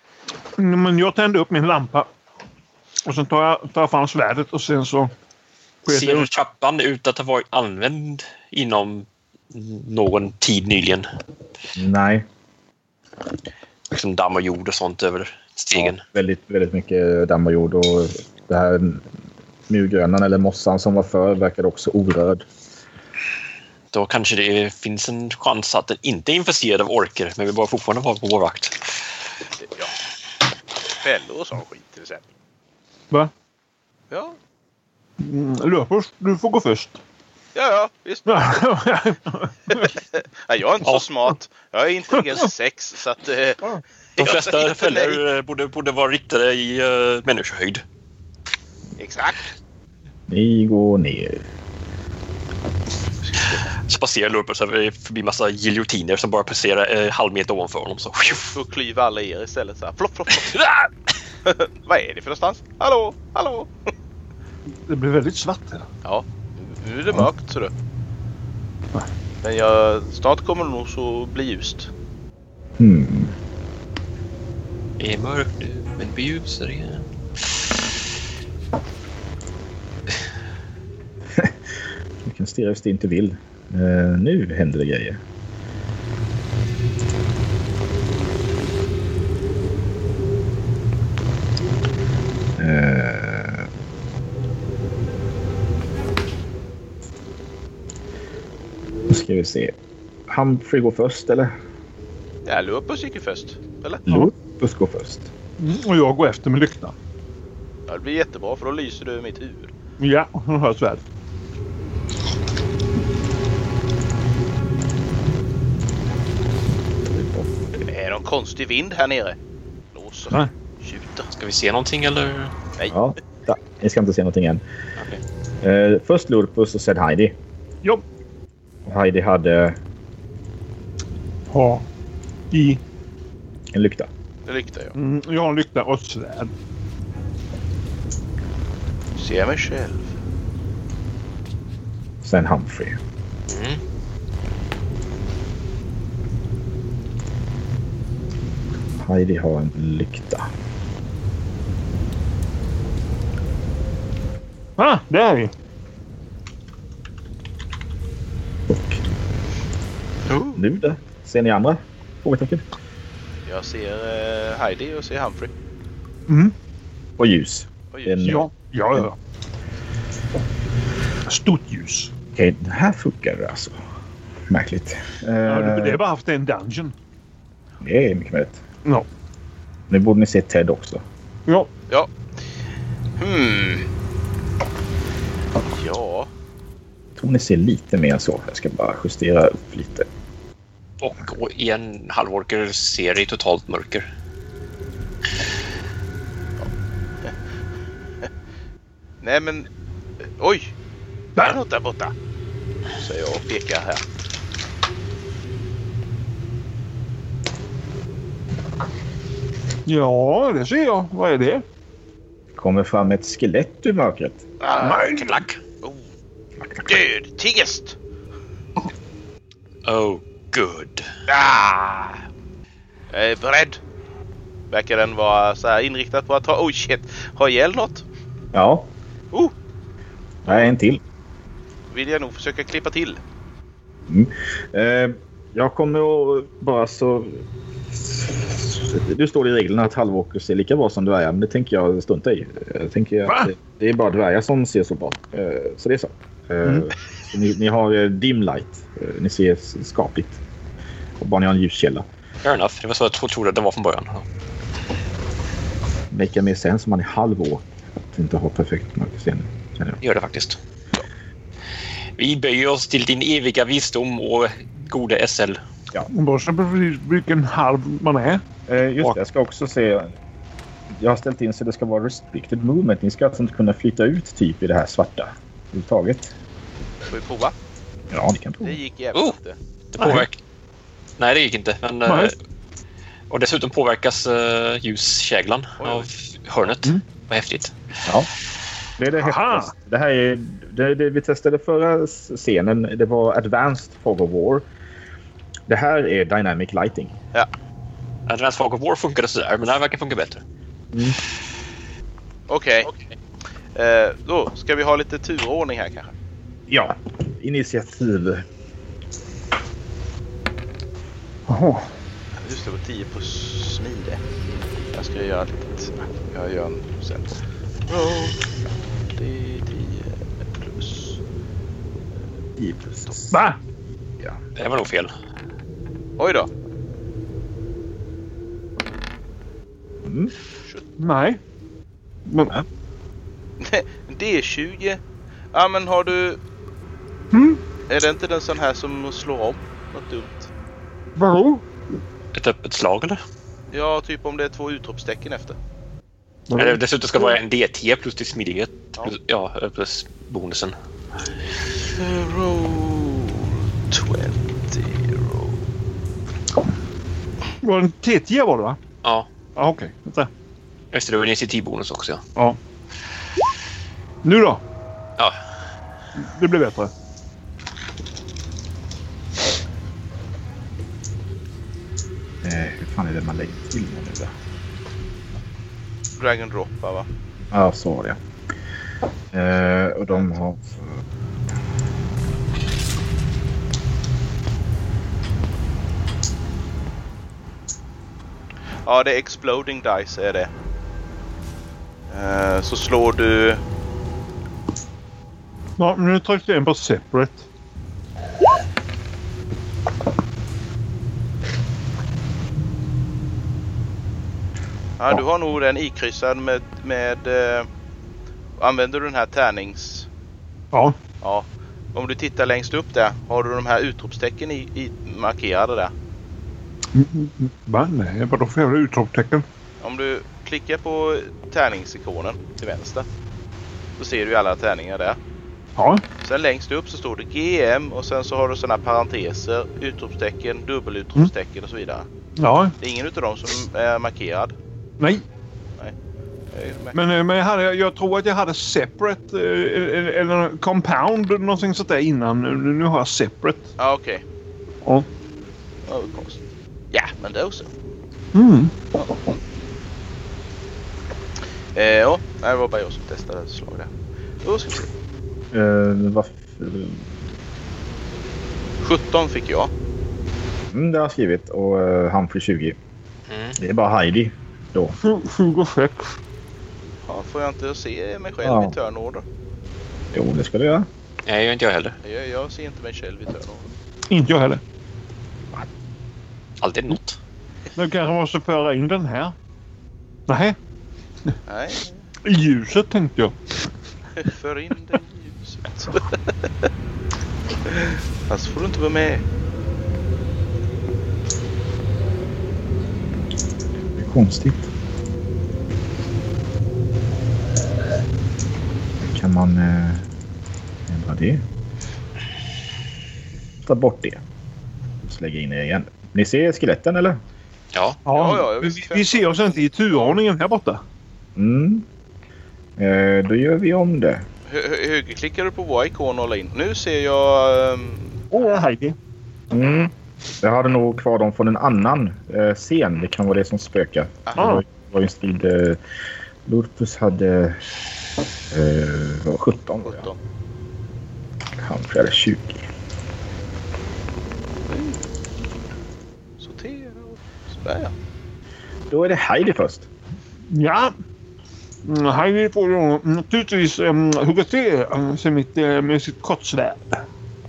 Mm, Men jag tände upp min lampa. Och sen tar jag, tar jag fram svärdet och sen så... sket Ser jag- du trappan ut att ha varit använd inom någon tid nyligen? Nej. Liksom damm och jord och sånt över stegen. Ja, väldigt, väldigt mycket damm och jord. Och det här murgrönan eller mossan som var förr verkade också orörd. Då kanske det finns en chans att den inte är infesterad av orker, men vi bör fortfarande vara på vår vakt. Ja. Fällor och sån skit till exempel. Va? Ja, Mm, Löpers, du får gå först. ja, ja visst. Nej, jag är inte så Ja. smart. Jag är intelligens 6 så att... Eh, De De jag säger inte flesta nej. fällor eh, borde, borde vara riktade i uh, människohöjd. Exakt. Ni går ner. Så passerar Lurpus över- förbi massa giljotiner som bara passerar eh, halvmeter ovanför honom. Så. Och klyva alla er istället så här. Flopp, flopp, flopp. Vad är det för någonstans? Hallå, hallå. Det blir väldigt svart här. Ja, nu är det mörkt så du. Men jag, snart kommer det nog så bli ljust. Hmm. Det är mörkt nu, men det blir ljusare igen. Du kan stirra ut det inte vill. Eh, nu händer det grejer. Eh. Nu ska vi se. Han får gå först, eller? Ja, Lupus gick ju först. Eller? Lopus går först. Mm, Och jag går efter med lyktan. Ja, det blir jättebra för då lyser du över mitt huvud. Ja, hon har svärdet. Det är någon konstig vind här nere. Nej. Blåser. Tjuter. Ska vi se någonting eller? Ja, da, ni ska inte se någonting än. Eh, först Lopus och sen Heidi. Jo. Och Heidi hade Ha. I. en lykta. Det lyktar jag. Mm, jag har en lykta och ett svärd. Ser jag mig själv? Sen Humphrey. Mm. Heidi har en lykta. Ah, där är vi. Och Oh. nu där. Ser ni andra? Frågetecken. Jag ser eh, Heidi och ser Humphrey. Mm. Och ljus. Och En- ljus. Ja, ja, ja. Stort ljus. Okej, den här funkar alltså. Märkligt. Eh, Ja, det det är bara haft en dungeon. det är mycket möjligt. Ja. Nu borde ni se Ted också. Ja. Ja. Hmm. Ja. Jag tror ni ser lite mer än så. Jag ska bara justera upp lite. Och, och i en halvorker ser i totalt mörker. Nej men. eh, Oj! Där är Där! något där borta. Säger jag och pekar här. Ja, det ser jag. Vad är det? Kommer fram ett skelett ur mörkret. Ah, Mörk, Klack! oh. Död tigest! Oh, good. Ah! Jag är beredd. Verkar den vara så här inriktad på att ta... Oh shit! Har ihjäl något? Ja. Oh! Här är en till. Vill jag nog försöka klippa till. Eh, jag kommer att bara så... Du står i reglerna att halvåkers är lika bra som dvärgar, men det tänker jag strunta i. Jag tänker Va? att det, det är bara dvärgar som ser så bra. Eh, så det är så. Eh, Mm. så ni, ni har eh, dim light. Eh, ni ser s- skapligt. Och bara ni har en ljuskälla. Fair enough. Det var så jag tro- trodde att den var från början. Make mer sense om man är halvåk. Att inte ha perfekt mörkerseende. känner jag. Det gör det faktiskt. Vi böjer oss till din eviga visdom och gode SL. Man bara ser precis vilken halv man är. Eh, just det, jag ska också se. Jag har ställt in så det ska vara restricted movement. Ni ska alltså inte kunna flytta ut typ i det här svarta. Överhuvudtaget. Får vi prova? Ja, ni kan prova. Det gick jävligt eh, Oh! inte. Det påverk... Nej, det gick inte. Men, eh, Nej. och dessutom påverkas eh, ljuskäglan Oj, Mm. oj. av hörnet. Vad häftigt. Ja. Det är det Aha! häftigaste. Det här är det, det vi testade förra scenen. Det var advanced fog of war. Det här är dynamic lighting. Advanced Fog of War funkade sådär, men det här verkar funka bättre. Okej. Eh, då ska vi ha lite turordning här kanske. Ja. Initiativ. Jaha. Just det, det var 10 på smide. Jag ska göra lite... Jag gör en sen. Det är 10 plus... 10 plus. Va? Det var nog fel. Oj då! Nej. Men, D20. Ja men har du... Mm. Är det inte den sån här som slår om? Något dumt. vadå? Ett öppet slag, eller? Ja, typ om det är två utropstecken efter. eller dessutom ska det vara en DT plus till smidighet. Ja. Plus, ja, eh, plus bonusen. Roll 20. Roll. Var det en T10 var det va? Ja. Ja, okej. Vänta. Just det, det var en initiativbonus också. Ja. Ja. Nu då? Ja. Det blir bättre. Eh, hur fan är det man lägger till med nu? då? Drag and drop va? Ja, så var det. Eh, och de har... Ja, det är exploding dice är det. Eh, Så slår du... Ja, men nu tryckte jag in på separate. Ja, du har nog den ikryssad med... med eh, använder du den här tärnings... Ja. Ja. Om du tittar längst upp där, har du de här utropstecken i, i markerade där? Va? Nej, vadå för jävla utropstecken? Om du klickar på tärningsikonen till vänster så ser du ju alla tärningar där. Ja. Sen längst upp så står det GM och sen så har du sådana parenteser, utropstecken, dubbelutropstecken och så vidare. Ja. Det är ingen utav dem som är markerad. Nej. Det är ju märkligt. Men, eh, men jag, hade, jag tror att jag hade separate eh, eller- eller compound eller någonting sånt där innan. Nu, nu har jag separate. Ja, okej. Ja. Ja, vad konstigt. Ja, men då så. Mm. Eh, ja, Nej, det var bara jag som testade ett slag där. Då ska vi se. Eh, varför... 17 fick jag. Mm, det har jag skrivit. Och eh, Humphrey 20. Mm. Det är bara Heidi då. Tju- 26. Ja, får jag inte se mig själv Ja. i turnorder? Jo, det ska du göra. Nej, gör inte jag heller. Jag, jag ser inte mig själv i Törnån. Inte jag heller. Alltid något. Du kanske måste föra in den här? Nej, Nej, i ljuset tänkte jag. för in den i ljuset. Fast får du inte vara med. Det är konstigt. Kan man eh, ändra det? Ta bort det. Så lägger jag in det igen. Ni ser skeletten eller? Ja, Ja, ja, jag vi, visste. vi ser oss inte i turordningen här borta. Mm. Eh, då gör vi om det. Hö- hö- Högerklickar du på vår ikon och håller in. Nu ser jag... ehm, Åh, oh, Heidi. Mm. Jag hade nog kvar dem från en annan eh, scen. Det kan vara det som spökar. Det var, Ah. det var ju en strid... Eh, Lurpus hade... Eh, vad var 17 var det? 17. Kanske, eller 20. Sortera och sådär ja. Då är det Heidi först. Ja. Mm, Heidi får ju naturligtvis um, hugga till mm, sig mitt, eh, med sitt kortsvärd.